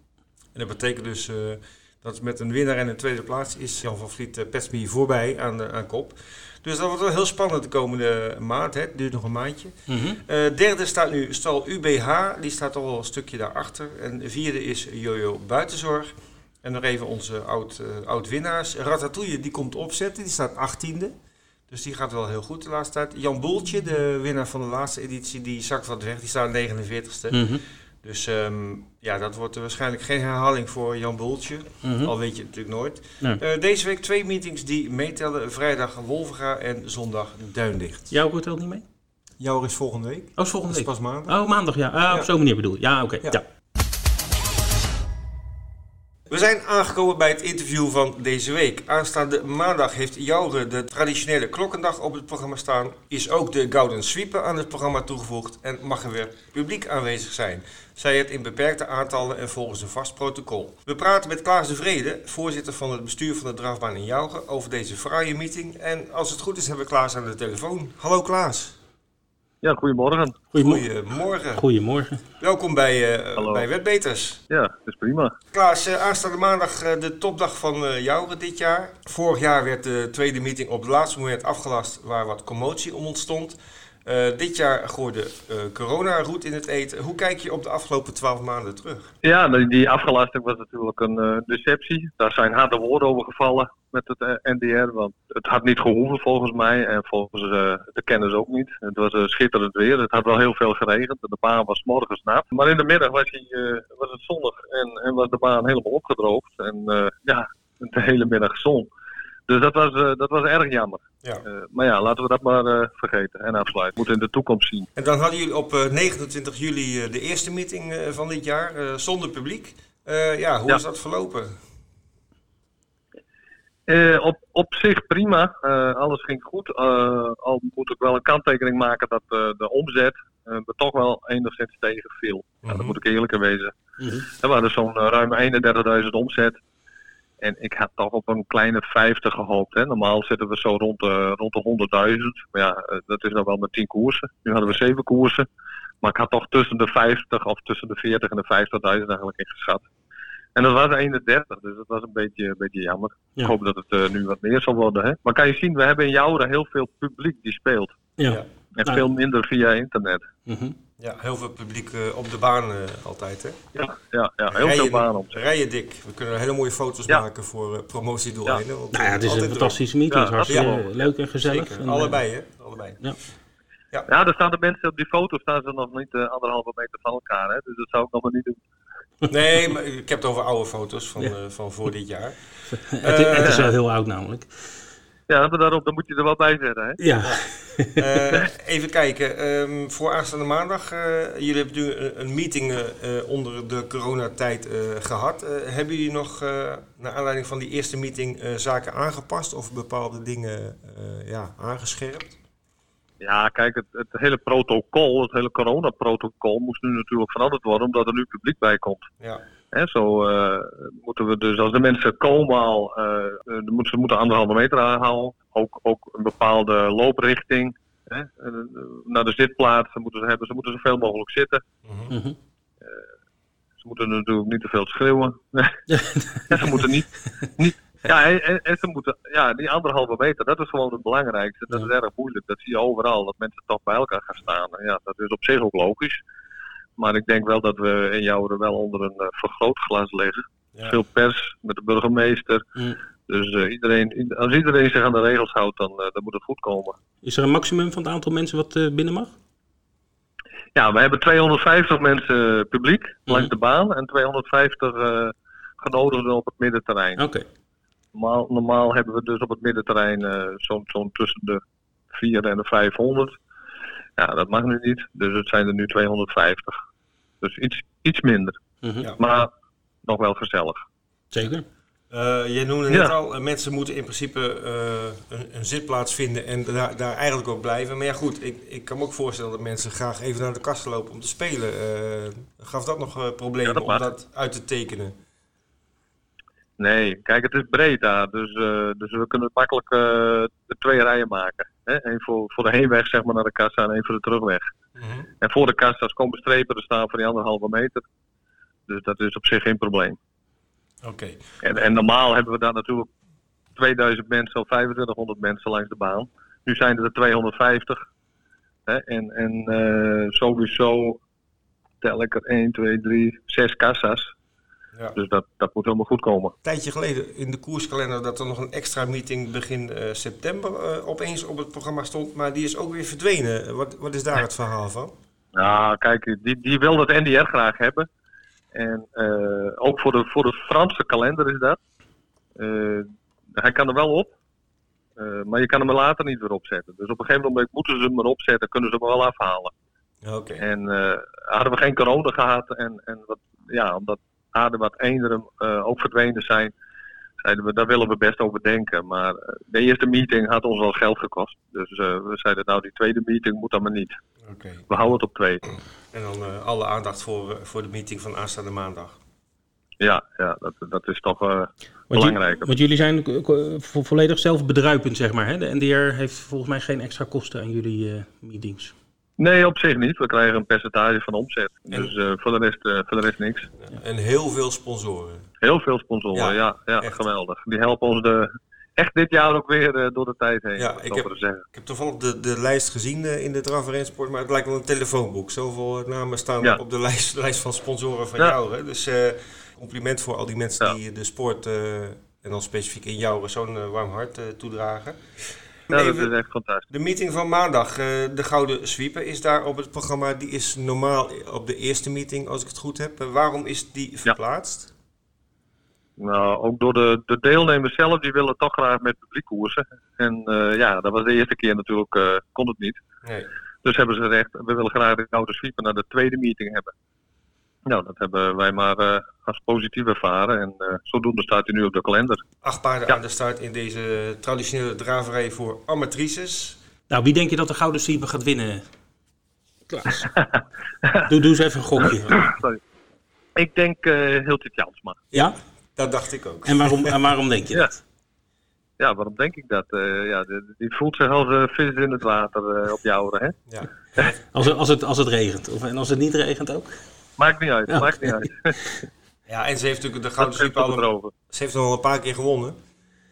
Dat betekent dus eh, dat met een winnaar en een tweede plaats is Jan van Vliet uh, Petsme voorbij aan, de, aan kop. Dus dat wordt wel heel spannend de komende maand. Hè. Het duurt nog een maandje. Mhm. Eh, derde staat nu Stal UBH. Die staat wel een stukje daarachter. En de vierde is Jojo Buitenzorg. En nog even onze oud, eh, oud-winnaars. Ratatouille die komt opzetten. Die staat achttiende. Dus die gaat wel heel goed de laatste tijd. Jan Boeltje, de winnaar van de laatste editie, die zakt wat weg. Die staat 49ste. Mhm. Dus ehm, ja, dat wordt waarschijnlijk geen herhaling voor Jan Boeltje. Mhm. Al weet je het natuurlijk nooit. Nee. Eh, deze week twee meetings die meetellen. Vrijdag Wolvenga en zondag Duindicht. Jouw wordt niet mee? Jouw is volgende week. Oh, is volgende Dat is pas maandag. Oh, maandag, ja. Ah, op zo'n manier bedoel je. Ja, oké. Ja. Ja. We zijn aangekomen bij het interview van deze week. Aanstaande maandag heeft Joure de traditionele klokkendag op het programma staan. Is ook de Gouden Sweeper aan het programma toegevoegd en mag er weer publiek aanwezig zijn. Zij het in beperkte aantallen en volgens een vast protocol. We praten met Klaas de Vrede, voorzitter van het bestuur van de drafbaan in Jouge, over deze fraaie meeting. En als het goed is hebben we Klaas aan de telefoon. Hallo Klaas. Ja, goedemorgen. Goedemorgen. Goedemorgen. Goedemorgen. Welkom bij, eh Hallo. bij Wetbeters. Ja, dat is prima. Klaas, eh, aanstaande maandag eh, de topdag van eh Jouren dit jaar. Vorig jaar werd de tweede meeting op het laatste moment afgelast waar wat commotie om ontstond. Eh, dit jaar gooide eh corona roet in het eten. Hoe kijk je op de afgelopen twaalf maanden terug? Ja, die- afgelasting was natuurlijk een eh, deceptie. Daar zijn harde woorden over gevallen met het NDR. Want het had niet gehoeven volgens mij en volgens de kennis ook niet. Het was schitterend weer. Het had wel heel veel geregend. De baan was morgens nat. Maar in de middag was, hij, was het zonnig en, en was de baan helemaal opgedroogd. En ja, de hele middag zon. Dus dat was, eh, dat was erg jammer. Ja. Eh, maar ja, laten we dat maar eh, vergeten en afsluiten. We moeten in de toekomst zien. En dan hadden jullie op eh, 29 juli eh, de eerste meeting eh, van dit jaar eh, zonder publiek. Eh, ja, hoe Ja. is dat verlopen? Eh, op, op zich prima. Eh, alles ging goed. Eh, al moet ik wel een kanttekening maken dat eh, de omzet eh, er toch wel enigszins tegenviel. Ja, Mhm. dat moet ik eerlijk wezen. Mhm. Er waren zo'n ruim 31.000 omzet. En ik had toch op een kleine 50 gehoopt. Hè. Normaal zitten we zo rond de, rond de 100.000. Maar ja, eh, dat is dan wel met 10 koersen. Nu hadden we 7 koersen. Maar ik had toch tussen de 50 of tussen de 40 en de 50.000 eigenlijk ingeschat. En dat was 31, dus dat was een beetje, een beetje jammer. Ja. Ik hoop dat het eh, nu wat meer zal worden. Hè? Maar kan je zien, we hebben in Jouren heel veel publiek die speelt. Ja. Ja. En Nou. veel minder via internet. Mhm. Ja, heel veel publiek eh, op de baan eh, altijd. Hè? Ja, ja, ja heel Rijen- veel banen op. Rijen dik. We kunnen hele mooie foto's Ja. maken voor eh, promotiedoeleinden. want, Nou ja, het is een altijd fantastische meeting. Ja, hartstikke ja. leuk en gezellig. En, Allebei, hè? Allebei. Ja, daar staan de mensen op die foto staan ze nog niet eh, anderhalve meter van elkaar. Hè? Dus dat zou ik nog maar niet doen. Nee, maar ik heb het over oude foto's van, Ja. eh, van voor dit jaar. het, het is wel heel oud namelijk. Ja, maar daarop dan moet je er wel bij zetten. Hè? Ja. Eh, even kijken. ehm, voor aanstaande maandag. eh, jullie hebben nu een, een meeting eh, onder de coronatijd eh, gehad. Eh, hebben jullie nog, eh, naar aanleiding van die eerste meeting, eh, zaken aangepast of bepaalde dingen eh, ja, aangescherpt? Ja, kijk, het, het hele protocol, het hele coronaprotocol moest nu natuurlijk veranderd worden omdat er nu publiek bij komt. Ja. Zo eh, moeten we dus, als de mensen komen al, eh, eh, moeten ze moeten anderhalve meter aanhouden. Ook, ook een bepaalde looprichting. Hè, eh, naar de zitplaatsen moeten ze hebben. Ze moeten zoveel mogelijk zitten. Mhm. Mhm. Ze moeten natuurlijk niet te veel schreeuwen. en ze moeten niet. niet ja, en, ze moeten. Ja, die anderhalve meter, dat is gewoon het belangrijkste. Dat Ja. is erg moeilijk. Dat zie je overal. Dat mensen toch bij elkaar gaan staan. En ja, dat is op zich ook logisch. Maar ik denk wel dat we in Jouweren wel onder een eh, vergrootglas liggen. Ja. Veel pers met de burgemeester. Mm. Dus eh, iedereen, als iedereen zich aan de regels houdt, dan, eh, dan moet het goed komen. Is er een maximum van het aantal mensen wat binnen mag? Ja, we hebben 250 mensen publiek Mhm. langs de baan en 250 eh genodigden op het middenterrein. Oké. Normaal, normaal hebben we dus op het middenterrein zo'n zo'n tussen de 4 en de 500. Ja, dat mag nu niet, dus het zijn er nu 250. Dus iets, iets minder, Mhm. Ja. maar nog wel gezellig. Zeker. Eh, jij noemde Ja. net al, eh, mensen moeten in principe eh, een, een zitplaats vinden en daar, daar eigenlijk ook blijven. Maar ja goed, ik, ik kan me ook voorstellen dat mensen graag even naar de kasten lopen om te spelen. Eh, gaf dat nog eh, problemen Ja, dat om mag. dat uit te tekenen? Nee, kijk, het is breed daar, dus, eh, dus we kunnen makkelijk eh, de twee rijen maken. Hè? Eén voor, voor de heenweg zeg maar, naar de kassa en één voor de terugweg. Mhm. En voor de kassa's komen strepen te staan voor die anderhalve meter. Dus dat is op zich geen probleem. Oké. En, en normaal hebben we daar natuurlijk 2000 mensen of 2500 mensen langs de baan. Nu zijn er 250. Hè? En, en eh, sowieso tel ik er 1, 2, 3, 6 kassa's. Ja. Dus dat, dat moet helemaal goed komen. Een tijdje geleden in de koerskalender dat er nog een extra meeting begin eh, september eh, opeens op het programma stond. Maar die is ook weer verdwenen. Wat, wat is daar het verhaal van? Nou, kijk, die, die wil dat NDR graag hebben. En eh, ook voor de, voor de Franse kalender is dat. Hij kan er wel op. maar je kan hem er later niet weer opzetten. Dus op een gegeven moment moeten ze hem erop zetten, kunnen ze hem wel afhalen. Oké. En hadden we geen corona gehad en, en wat, ja, omdat aarde wat eenderen eh, ook verdwenen zijn, zeiden we, daar willen we best over denken. Maar eh, de eerste meeting had ons wel geld gekost. Dus eh, we zeiden, nou die tweede meeting moet dan maar niet. Oké. We houden het op twee. En dan eh, alle aandacht voor, voor de meeting van aanstaande maandag. Ja, ja dat, dat is toch eh, Want, ju- belangrijker. want jullie zijn vo- vo- volledig zelfbedruipend, zeg maar. Hè? De NDR heeft volgens mij geen extra kosten aan jullie eh, meetings. Nee, op zich niet. We krijgen een percentage van omzet. En- Dus eh, voor, de rest, eh, voor de rest niks. En heel veel sponsoren. Heel veel sponsoren, Ja, ja, geweldig. Die helpen ons de, echt dit jaar ook weer eh, door de tijd heen. Ja, ik heb-. Ik heb toevallig de, de lijst gezien in de Draf en Rensport, maar het lijkt wel een telefoonboek. Zoveel namen staan Ja. op de lijst, lijst van sponsoren van jou. Hè? Dus compliment voor al die mensen die de sport, en dan specifiek in jou, zo'n warm hart toedragen. Ja, dat is echt fantastisch. De meeting van maandag, eh, de Gouden Sweeper, is daar op het programma. Die is normaal op de eerste meeting, als ik het goed heb. Eh, waarom is die verplaatst? Nou, ook door de, de deelnemers zelf, die willen toch graag met publiek koersen. En eh, ja, dat was de eerste keer natuurlijk, kon het niet. Nee. Dus hebben ze gezegd, we willen graag de oude sweeper naar de tweede meeting hebben. Nou, dat hebben wij maar eh, als positief ervaren. En eh, zodoende staat hij nu op de kalender. Acht paarden Ja. aan de start in deze traditionele draverij voor amatrices. Nou, wie denk je dat de Gouden Sieper gaat winnen? Klaas. doe, doe eens even een gokje. Sorry. Ik denk uh, Hiltje Jansma. Ja? Dat dacht ik ook. En waarom, en waarom denk je Ja. dat? Ja, waarom denk ik dat? Eh, ja, die, die voelt zich als een vis in het water eh, op jouren, hè? Ja. Als, het- als, het, als het regent. Of, en als het niet regent ook? Maakt niet uit, Ja. maakt niet uit. ja, en ze heeft natuurlijk de Gouden het al. Ze heeft nog een paar keer gewonnen.